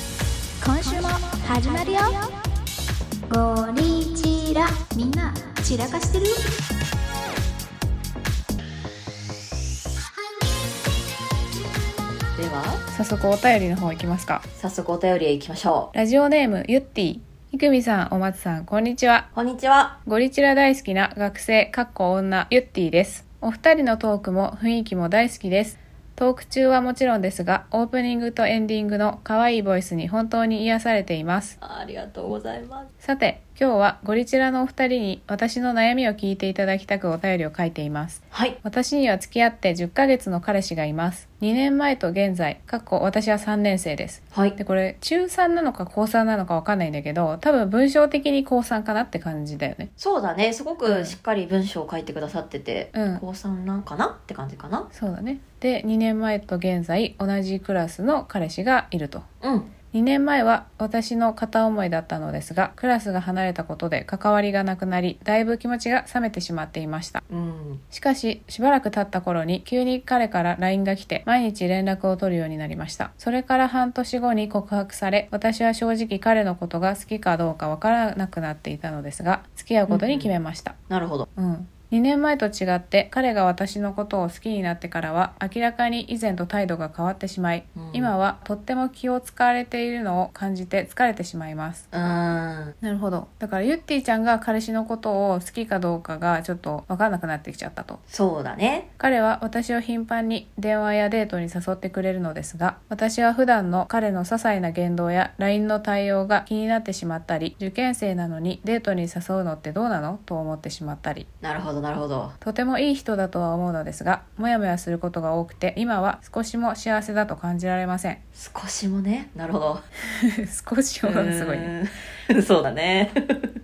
今週も始まるよゴリチラみんな散らかしてるでは早速お便りの方行きますか早速お便りへ行きましょラジオネームゆってぃひくみさんお松さんこんにちはうこんにちはゴリチラ大好きな学生かっこ女ゆってぃですお二人のトークも雰囲気も大好きですトーク中はもちろんですがオープニングとエンディングの可愛いボイスに本当に癒されていますあありがとうございますさて今日はゴリチラのお二人に私の悩みを聞いていただきたくお便りを書いていますはい私には付き合って10ヶ月の彼氏がいます2年前と現在かっこ私は3年生ですはいでこれ中3なのか高3なのかわかんないんだけど多分文章的に高3かなって感じだよねそうだねすごうくんしっかり文章を書いてくださってて、うん高3なんかなって感じかなそうだねで2年前と現在同じクラスの彼氏がいるとうん2年前は私の片思いだったのですがクラスが離れたことで関わりがなくなりだいぶ気持ちが冷めてしまっていましたうんしかししばらく経った頃に急に彼から LINE が来て毎日連絡を取るようになりましたそれから半年後に告白され私は正直彼のことが好きかどうかわからなくなっていたのですが付き合うことに決めましたなるほどうん、2年前と違って彼が私のことを好きになってからは明らかに以前と態度が変わってしまい、うん今はとっても気を使われているのを感じて疲れてしまいますうーんなるほどだからゆってぃちゃんが彼氏のことを好きかどうかがちょっと分かんなくなってきちゃったとそうだね彼は私を頻繁に電話やデートに誘ってくれるのですが私は普段の彼の些細な言動や LINE の対応が気になってしまったり受験生なのにデートに誘うのってどうなのと思ってしまったりなるほどなるほどとてもいい人だとは思うのですがモヤモヤすることが多くて今は少しも幸せだと感じられません 少しもねなるほど少しもすごいねうーんそうだね